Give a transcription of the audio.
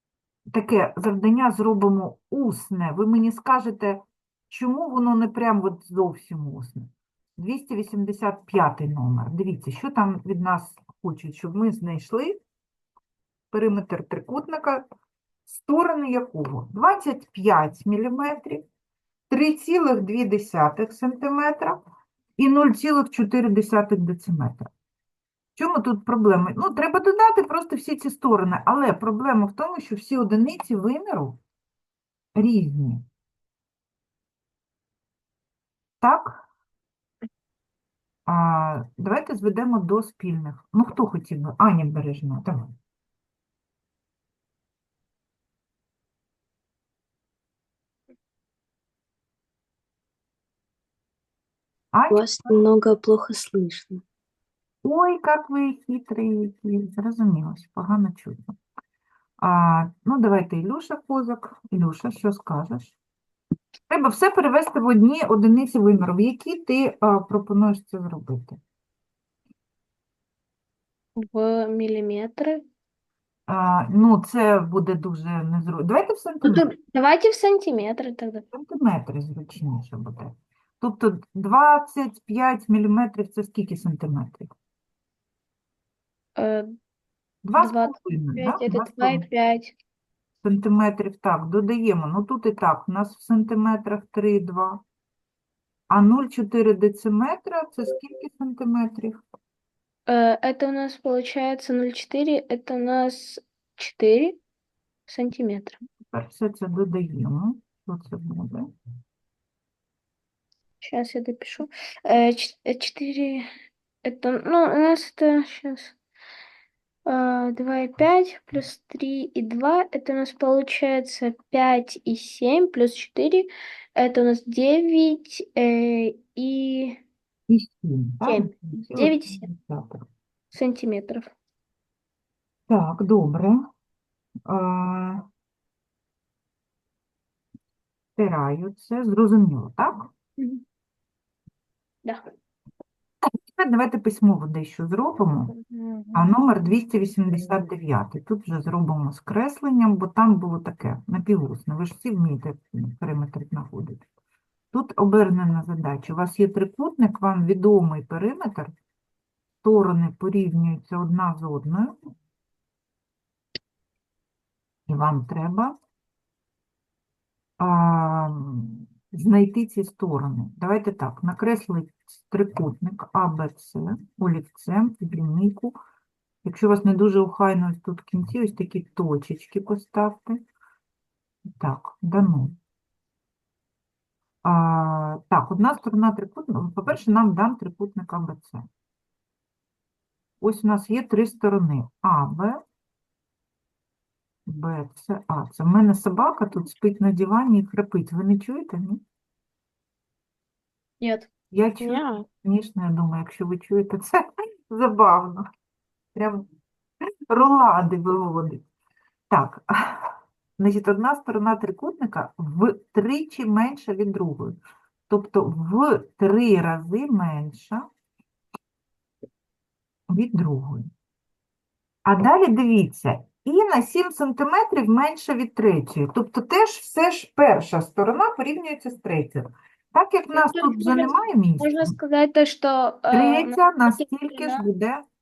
таке завдання зробимо усне. Ви мені скажете, чому воно не прям от зовсім усне. 285 номер. Дивіться, що там від нас хочуть, щоб ми знайшли периметр трикутника, сторони якого 25 мм, 3,2 см і 0,4 дециметра. Чому тут проблема? Ну, треба додати просто всі ці сторони, але проблема в тому, що всі одиниці виміру різні. Так? А, давайте зведемо до спільних. Ну, хто хотів би? Аня Бережна, давай. Аня? Вас немного плохо слышно. Ой, як ви хитрі, які. Зрозумілось, погано чутно. А, ну, давайте Ілюша Козак. Ілюша, що скажеш? Треба все перевести в одні одиниці виміру. В які ти а, пропонуєш це зробити? В міліметри. А, ну, це буде дуже незручно. Давайте в Ну, сантиметри. давайте в сантиметри тогда. Сантиметри зручніше буде. Тобто 25 міліметрів це скільки сантиметрів? э, Два з 25, половиною, да? Два это с 2,5. сантиметрів. Так, додаємо. Ну тут і так, у нас в сантиметрах 3,2. А 0,4 дециметра це скільки сантиметрів? Э, это у нас получается 0,4, это у нас 4 сантиметра. Тепер все це додаємо. Що це буде? Сейчас я допишу. Э, 4, э, это, ну, у нас это сейчас а, 2,5 плюс 3,2, это у нас получается 5 и 7 плюс 4, это у нас 9 э, и... и 7. 9 а, ну, и 7 сантиметров. Так, добре. А... Стираю зрозуміло, так? Так. Да. Тепер давайте письмово дещо зробимо. А номер 289. Тут вже зробимо з кресленням, бо там було таке напівусне. Ви ж всі вмієте периметр знаходити. Тут обернена задача. У вас є трикутник, вам відомий периметр, сторони порівнюються одна з одною. І вам треба а, знайти ці сторони. Давайте так, накреслити трикутник АБЦ олівцем лінійку. Якщо у вас не дуже охайно ось тут в кінці, ось такі точечки поставте. Так, дано. А, так, одна сторона трикутника. По-перше, нам дан трикутник АБЦ. Ось у нас є три сторони. АБ, БЦ, А. Це в мене собака тут спить на дивані і храпить. Ви не чуєте? Ні? Нет. Я чую. Звісно, я думаю, якщо ви чуєте, це забавно. Прям рулади виводить. Так, Значить, одна сторона трикутника втричі менша від другої. Тобто в три рази менша від другої. А далі дивіться, і на 7 см менше від третьої. Тобто теж все ж перша сторона порівнюється з третьою. Так як в нас тут вже немає місця, Можно сказать то, что э, третя на, настільки ж буде